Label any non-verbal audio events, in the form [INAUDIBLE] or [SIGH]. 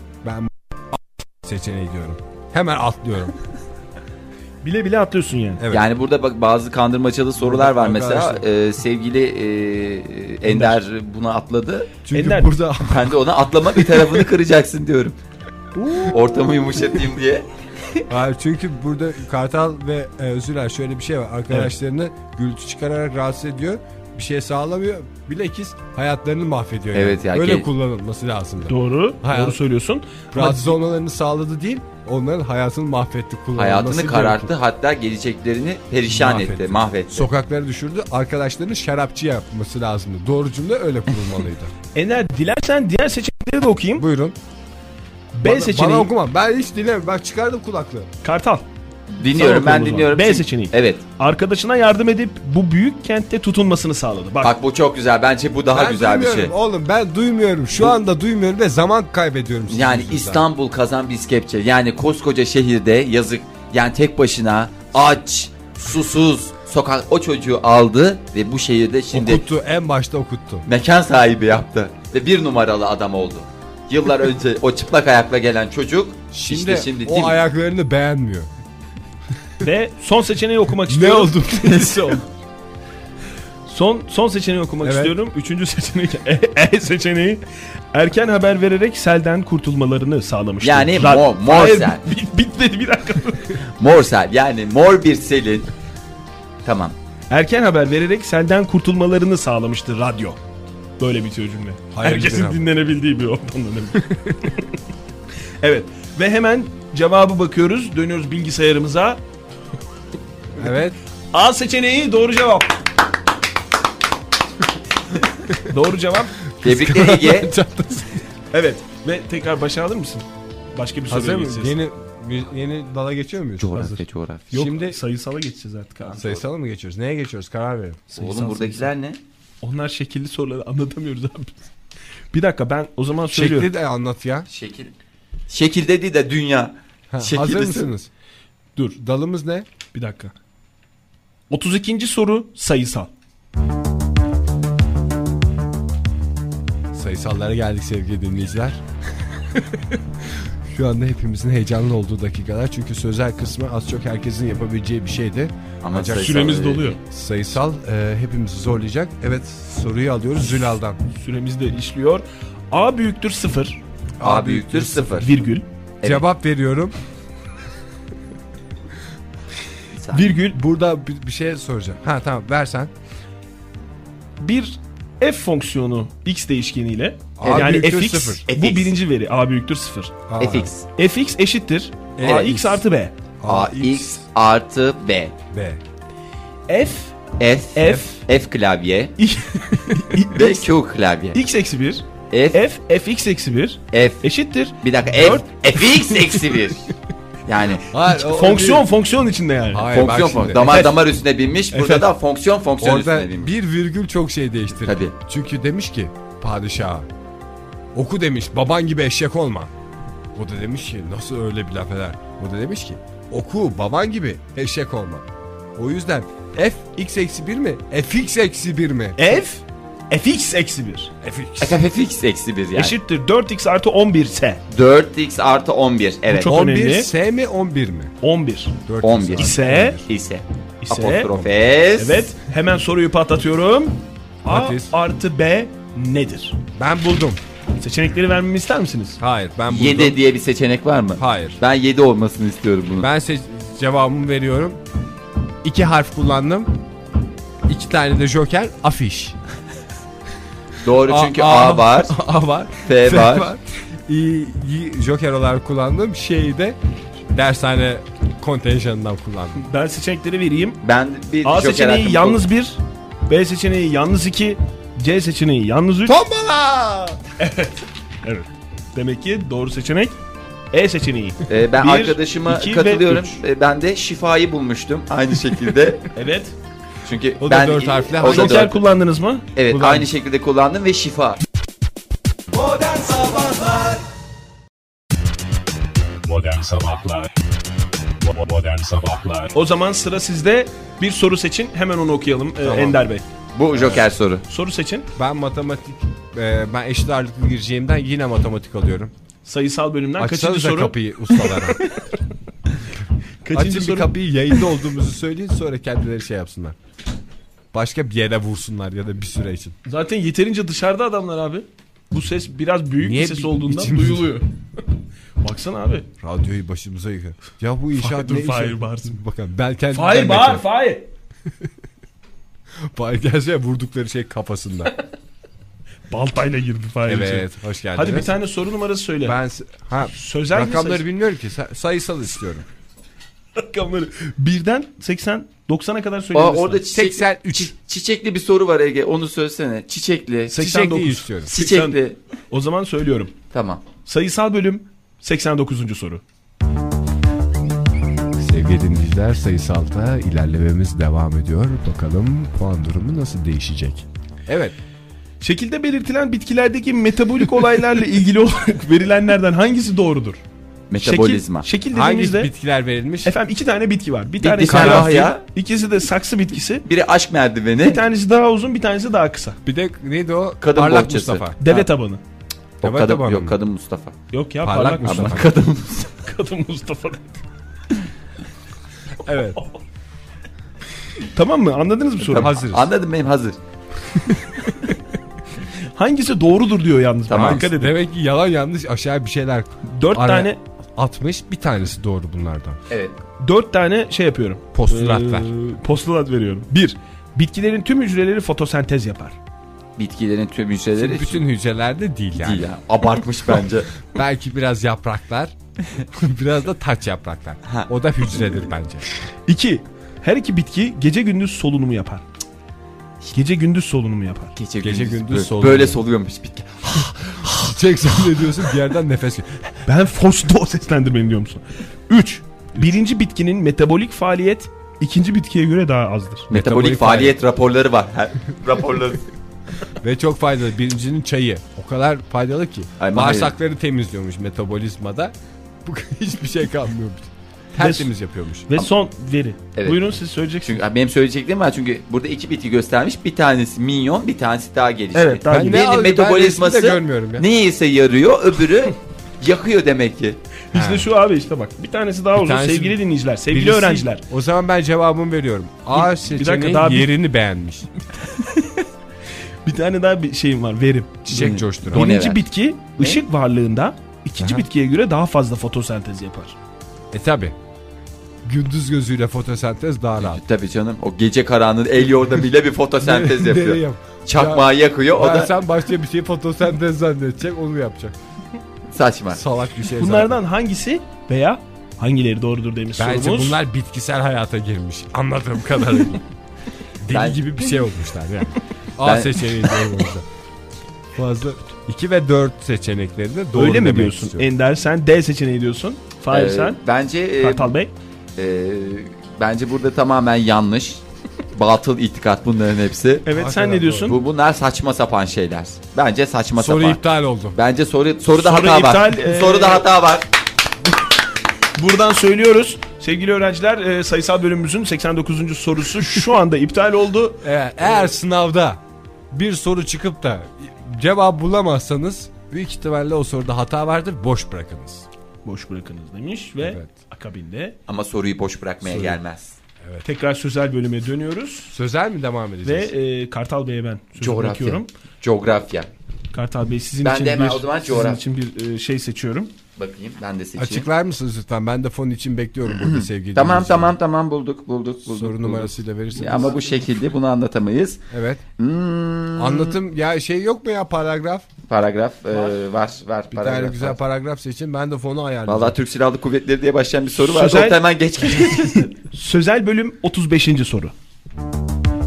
Ben seçeneği diyorum. Hemen atlıyorum. Bile bile atlıyorsun yani. Evet. Yani burada bak bazı kandırmacalı sorular var mesela. Ee, sevgili e, Ender buna atladı. Çünkü Ender. burada Ben de ona atlama bir tarafını kıracaksın diyorum. Ortamı yumuşatayım diye. Hayır, çünkü burada Kartal ve e, Zülal şöyle bir şey var. Arkadaşlarını gürültü çıkararak rahatsız ediyor. Bir şey sağlamıyor. Bilakis hayatlarını mahvediyor. yani. Evet ya, Öyle ke- kullanılması lazım. Doğru. Hayal- Doğru söylüyorsun. Ama Rahatsız olmalarını sağladı değil, onların hayatını mahvetti kullanılması. Hayatını gerekiyor. kararttı hatta geleceklerini perişan etti, mahvetti. Sokaklara düşürdü. Arkadaşlarının şarapçı yapması lazımdı. Doğru cümle öyle [LAUGHS] kurulmalıydı. Ener dilersen diğer seçenekleri de okuyayım. Buyurun. B Bana- seçeneği. Bana okuma. Ben hiç dinlemiyorum. Ben çıkardım kulaklığı. Kartal. Dinliyorum Sana ben okuyorum o zaman. dinliyorum. B Çünkü- seçeneği. Evet. Arkadaşına yardım edip bu büyük kentte tutunmasını sağladı. Bak, Bak bu çok güzel. Bence bu daha ben güzel bir duymuyorum şey. oğlum. Ben duymuyorum. Şu anda duymuyorum ve zaman kaybediyorum. sizin Yani yüzünüzden. İstanbul kazan biz kepçe. Yani koskoca şehirde yazık. Yani tek başına aç, susuz sokak o çocuğu aldı ve bu şehirde şimdi Okuttu. En başta okuttu. mekan sahibi yaptı ve bir numaralı adam oldu. Yıllar önce o çıplak ayakla gelen çocuk Şimdi, şimdi işte şimdi değil o mi? ayaklarını beğenmiyor. Ve son seçeneği okumak istiyorum. [LAUGHS] oldum? Neyse oldum. Son, son seçeneği okumak Evet. istiyorum. Üçüncü seçenek [LAUGHS] E, E seçeneği. Erken haber vererek selden kurtulmalarını sağlamıştı. Yani Ra- mor- mor Hayır, sel. bit- Bitmedi bir dakika. [LAUGHS] Mor sel yani mor bir selin. Tamam. Erken haber vererek selden kurtulmalarını sağlamıştı radyo. Böyle bitiyor cümle. Hayırlı Herkesin günler. dinlenebildiği bir ortamda. değil mi? [LAUGHS] evet ve hemen cevabı bakıyoruz. Dönüyoruz bilgisayarımıza. [LAUGHS] Evet. A seçeneği doğru cevap. doğru cevap. [LAUGHS] Tebrikler Ege. Çantası. Evet ve tekrar başa alır mısın? Başka bir Hazır soruya mıyız? geçeceğiz. Yeni, yeni dala geçiyor muyuz? coğrafya coğrafya. Yok, Şimdi Şimdi- sayısala geçeceğiz artık abi. Sayısala mı geçiyoruz? Neye geçiyoruz? Karar verin. Oğlum buradakiler ne? Onlar şekilli soruları anlatamıyoruz abi. Bir dakika ben o zaman söylüyorum. Şekli de anlat ya. Şekil. Şekil dedi de dünya. Ha, Şekil hazır desin. mısınız? Dur. Dalımız ne? Bir dakika. 32. soru sayısal. Sayısallara geldik sevgili dinleyiciler. [LAUGHS] Şu anda hepimizin heyecanlı olduğu dakikalar. Çünkü sözel kısmı az çok herkesin yapabileceği bir şeydi. Ama Ancak sayısal Süremiz öyle doluyor. değil. Sayısal e, hepimizi zorlayacak. Evet soruyu alıyoruz Zülal'dan. Süremiz de işliyor. A büyüktür 0 A büyüktür sıfır. virgül Cevap veriyorum. virgül Burada bir, bir şey soracağım. Ha tamam versen. bir f fonksiyonu x değişkeniyle A yani büyüktür fx, sıfır. bu Fx. birinci veri a büyüktür 0. Aa, Fx. fx eşittir E, ax artı b. AX artı B. B. f F. f, F klavye. i- Ve Q klavye. x [LAUGHS] eksi 1 F, F fx eksi 1 F. eşittir. Bir dakika F, Dört. fx eksi 1. Yani Hayır, o- o Fonksiyon değil. fonksiyon içinde yani. Hayır, bak fonksiyon şimdi. fonksiyon. Damar damar üstüne binmiş. Burada da fonksiyon fonksiyon Orada üstüne binmiş. bir virgül çok şey değiştirdi. Tabii. Çünkü demiş ki padişaha oku demiş baban gibi eşek olma. O da demiş ki nasıl öyle bir laf eder. O da demiş ki oku baban gibi eşek olma. O yüzden f x eksi 1 mi? f x eksi 1 mi? F fx eksi 1 f x. F, fx eksi 1 yani. eşittir 4x artı 11 s. 4x artı 11. Evet. çok- 11 önemli. s mi 11 mi? 11 4 11. ise ise. ise Apostrof S. evet hemen soruyu patlatıyorum. A Patis. artı B nedir? Ben buldum. Seçenekleri vermemi ister misiniz? Hayır ben buldum. 7 diye bir seçenek var mı? Hayır. Ben 7 olmasını istiyorum bunun. Ben seç- cevabımı veriyorum. İki harf kullandım. İki tane de joker afiş. Doğru A- E çünkü A, var. [LAUGHS] A var. F var. İyi, iyi joker olarak kullandım. Şeyi de dershane kontenjanından kullandım. Ben seçenekleri vereyim. Ben bir A joker seçeneği hakkım yalnız 1, B seçeneği yalnız 2, C seçeneği yalnız 3. Tombala! Evet. Demek ki doğru seçenek [LAUGHS] E seçeneği. Ee, ben Bir, arkadaşıma iki ve katılıyorum. üç. Ee, ben de şifayı bulmuştum aynı şekilde. Evet. Çünkü O da ben dört harfli. O da Hangi- dört. Joker kullandınız mı? Evet Kullandım. aynı şekilde kullandım ve şifa. Modern Sabahlar Bo- Modern Sabahlar O zaman sıra sizde. Bir soru seçin. Hemen onu okuyalım ee, Ender Bey. Bu joker soru. Soru seçin. Ben matematik, e, ben eşit ağırlıklı gireceğimden yine matematik alıyorum. Sayısal bölümden kaçıncı Açsanıza soru? kapıyı ustalara. [LAUGHS] Kaçıncı Açın bir soru? kapıyı yayında olduğumuzu söyleyin sonra kendileri şey yapsınlar. Başka bir yere vursunlar ya da bir süre için. Zaten yeterince dışarıda adamlar abi. Bu ses biraz büyük Niye bir ses bir- olduğundan içimiz- duyuluyor. [LAUGHS] Baksana abi. Radyoyu başımıza yıkıyor. Ya bu inşaat dur, ne Fahir işi? bağırsın. Bakın ben kendim Fahir bağır Fahir. Fahir gelse vurdukları şey [LAUGHS] kafasında. Baltayla girdi Fahir. evet hoş geldiniz. şey. Hadi bir tane soru numarası söyle. Ben s- ha, Sözel mi, rakamları sayısal? bilmiyorum ki Sa- sayısal istiyorum. Rakamları. Birden 80, 90'a kadar Aa, söyleyebilirsin. orada çiçek, 83. çiçekli bir soru var Ege onu söylesene. Çiçekli. 89. Çiçekliği istiyorum. Çiçekli. O zaman söylüyorum. Tamam. Sayısal bölüm 89. soru. Sevgili dinleyiciler sayısalda ilerlememiz devam ediyor. Bakalım puan durumu nasıl değişecek? Evet. Şekilde belirtilen bitkilerdeki metabolik olaylarla ilgili olarak verilenlerden hangisi doğrudur? Metabolizma. Şekil, şekil Hangi dediğimizde bitkiler verilmiş? efendim iki tane bitki var. Bir tanesi tane karanfil, ya. ikisi de saksı bitkisi. Biri aşk merdiveni. Bir tanesi daha uzun, bir tanesi daha kısa. Bir de neydi o? Kadın Parlak bohçası. Mustafa. Deve tabanı. O Evet, kadın, tamam. yok kadın Mustafa. Yok ya Parlak parlak, Mustafa. Mustafa. Ama [LAUGHS] kadın Kadın Mustafa. [LAUGHS] Evet. tamam mı? Anladınız mı soruyu? Hazırız. Anladım benim hazır. Hangisi doğrudur diyor yalnız. Tamam. Bak, Dikkat edin. Demek ki yalan yanlış aşağı bir şeyler Dört Ara- tane atmış. Bir tanesi doğru bunlardan. Evet. dört tane şey yapıyorum. Postulat Ee, ver. Postulat veriyorum. Bir, bitkilerin tüm hücreleri fotosentez yapar. Bitkilerin tüm hücreleri Bütün hücrelerde değil yani. Ee, değil ya. Abartmış bence. [LAUGHS] Belki biraz yapraklar. [LAUGHS] biraz da taç yapraklar. O da hücredir bence. İki, her iki bitki gece gündüz solunumu yapar. Gece gündüz solunumu yapar. Gece, Gece gündüz, gündüz böyle, soluyor. böyle soluyormuş bitki. Çek sen ne diyorsun bir yerden nefes gel. Ben [LAUGHS] Fosto seslendirmeni diyor musun? 3. Birinci bitkinin metabolik faaliyet ikinci bitkiye göre daha azdır. Metabolik faaliyet raporları var. Her- raporları. Ve çok faydalı. Birincinin çayı. O kadar faydalı ki. Ay, Bağırsakları temizliyormuş metabolizmada. Bu [LAUGHS] hiçbir şey kalmıyormuş. Tertemiz yapıyormuş. Ve son veri. Evet. Buyurun siz söyleyeceksiniz. Çünkü benim söyleyeceklerim var çünkü burada iki bitki göstermiş. Bir tanesi minyon, bir tanesi daha gelişti. Evet, daha Ben gelişti. ne Birinin algı- ben metabolizması resmi de görmüyorum ya. neyse yarıyor, öbürü yakıyor demek ki. İşte şu abi işte bak. Bir tanesi daha uzun. tanesi- sevgili dinleyiciler, sevgili Birisi- öğrenciler. O zaman ben cevabımı veriyorum. A seçeneği daha bir- yerini [LAUGHS] beğenmiş. Bir tane daha bir şeyim var verim. Çiçek Hı. coşturan. Don- ne Birinci ver? bitki ışık varlığında ikinci bitkiye göre daha fazla fotosentez yapar. E tabi. Gündüz gözüyle fotosentez daha rahat. Tabii canım o gece karanlığı eliyor da bile [LAUGHS] bir [LAUGHS] fotosentez Nereye yapıyor. yap- Çakmağı yakıyor o Ben da sen başka bir şey fotosentez zannedecek onu yapacak. saçma. Salak bir şey zaten. Bunlardan hangisi veya hangileri doğrudur demiş Bence sorumuz. bunlar bitkisel hayata girmiş. Anladığım kadarıyla. [LAUGHS] Deli Ben- [LAUGHS] gibi bir şey olmuşlar yani. A Ben- [LAUGHS] seçeneği diyorum o yüzden. Fazla 2 ve 4 seçenekleri de doğru Öyle mi demek diyorsun? istiyorum. Ender sen D seçeneği diyorsun. Fahir Ee, sen. Bence e, Kartal Bey. e, bence burada tamamen yanlış. Batıl itikat bunların hepsi. Evet sen hakikaten ne diyorsun? Bu bunlar saçma sapan şeyler. Bence saçma Soru sapan. iptal oldu. Bence soru soruda Soru hata var. iptal, [LAUGHS] e, Soruda hata var. Buradan söylüyoruz. Sevgili öğrenciler e, sayısal bölümümüzün [LAUGHS] 89. sorusu şu anda iptal oldu. Eğer, eğer sınavda bir soru çıkıp da cevap bulamazsanız büyük ihtimalle o soruda hata vardır. Boş bırakınız. Boş bırakınız demiş ve Evet. akabinde Ama soruyu boş bırakmaya gelmez. tekrar sözel bölüme dönüyoruz. Sözel mi devam Ve edeceğiz? e, Kartal Bey'e ben sözü Coğrafya. bırakıyorum. Coğrafya. Kartal Bey sizin Ben için de hemen bir, o zaman sizin coğrafya. için bir e, şey seçiyorum. Bakayım ben de seçeyim. Açıklar mısınız lütfen? Ben de fon için bekliyorum [CLEARS THROAT] burada sevgili Tamam dinleyiciler. tamam tamam bulduk bulduk bulduk. Soru bulduk. numarasıyla verirseniz. Ya Ama bu şekilde bunu anlatamayız. Evet. Hmm, Anlatım ya şey yok mu ya paragraf? paragraf e, var var, Bir paragraf. tane güzel var. paragraf seçin. Ben de fonu ayarlayacağım. Vallahi Türk Silahlı Kuvvetleri diye başlayan bir soru vardı. Sözel- Orada hemen [LAUGHS] geç geç. Sözel bölüm 35. soru.